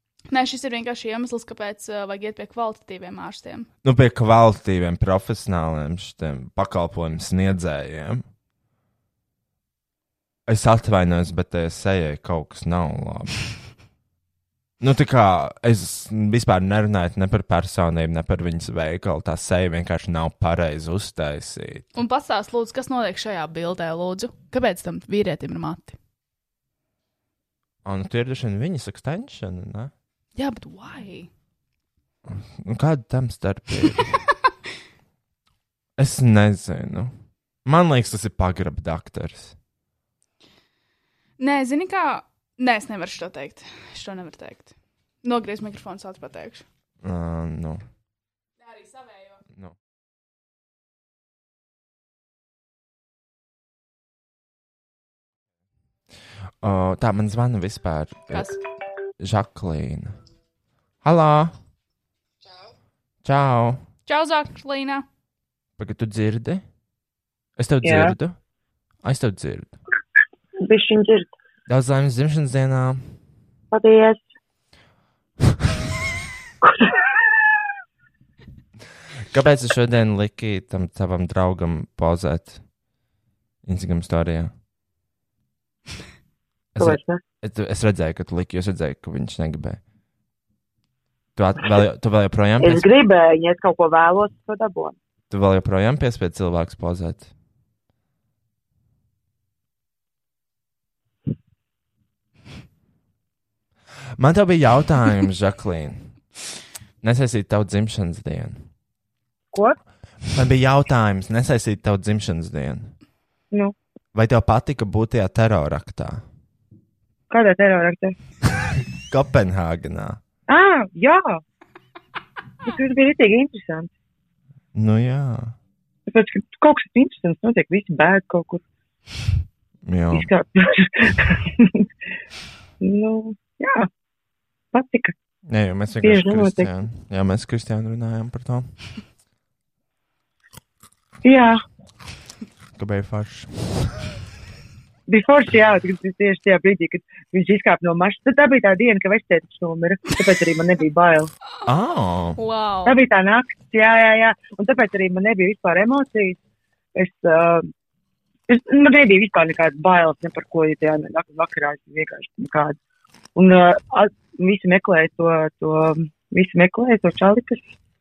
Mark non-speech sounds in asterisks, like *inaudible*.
Nē, šis ir vienkārši iemesls, kāpēc uh, vajag iet pie kvalitatīviem ārstiem. Nu, pie kvalitīviem, profesionāliem šiem pakalpojumu sniedzējiem. Es atvainojos, bet tajā sejai kaut kas nav labi. Nu, tā kā es vispār nerunāju ne par personību, ne par viņas veikalu. Tā seja vienkārši nav pareizi uztaisīta. Un pastāst, lūdzu, kas notiek šajā bildē, lūdzu. Kāpēc tam vīrietim ir mati? Ah, nu, tie ir dažādi viņas ekstenšana. ne? Jā, bet why? Nu, Kāda tam starpība? es nezinu. Man liekas, tas ir pagrabs doktors. Nē, zini kā. Nē, es nevaru šo teikt. Es to nevaru teikt. Nogriez mikrofonu, sauc pateikšu. Uh, nu. Arī savējo. Nu. O, tā man zvana vispār. e, Kas? Žaklīna. Halo! Čau! Čau, Zaklīna. Pagaidu, tu dzirdi? Es tev Jā. dzirdu. Ai, Es tev dzirdu. Bišķiņ dzird. Daudz laimes dzimšanas dienā. Paldies. *laughs* Kāpēc tu šodien liki tam tavam draugam pozēt Instagram storijā? Es, Tāpēc, ne? es, es redzēju, ka tu liki, jo es redzēju, ka viņš negribēja. Tu, at, vēl, jo- tu vēl joprojām Es pies, gribēju, ja es kaut ko vēlos, to dabūnu. tu vēl joprojām piespiedzi cilvēku pozēt. Man tev bija jautājums, Žaklīna. Nesaistīt tavu dzimšanas dienu. Ko? Man bija jautājums, nesaistīt tavu dzimšanas dienu. Nu, Vai tev patika būt tajā teroraktā? kādā teroraktē? Kopenhāgenā. Ah, jā. Tas viss bija rītīgi interesanti. Nu jā. Tāpēc, ka kaut kas interesants notiek, visi bēg kaut kur jā. izkāpt. *laughs* nu, jā. Patika. Nē, jo mēs Bieži vienkārši notiek. Kristiānu. Jā, mēs Kristiānu runājām par to. Jā. ka bija forši. Bija forši jāatgādās tas tieši tajā brīdī, kad viņš izkāpa no mašīnas. Tad tā bija tā diena, ka vecēta numura, tāpēc arī man nebija bail. Oh. Wow. Tā bija tā naktis, jā, jā, jā. Un tāpēc arī man nebija vispār emocijas. Es, uh, es, man nebija vispār nekādas bailes ne par ko, ja tajā naktī vakarā es biju vienkārši nekāda. Un uh, at- visi meklēja to, to, visi meklēja to čali, kas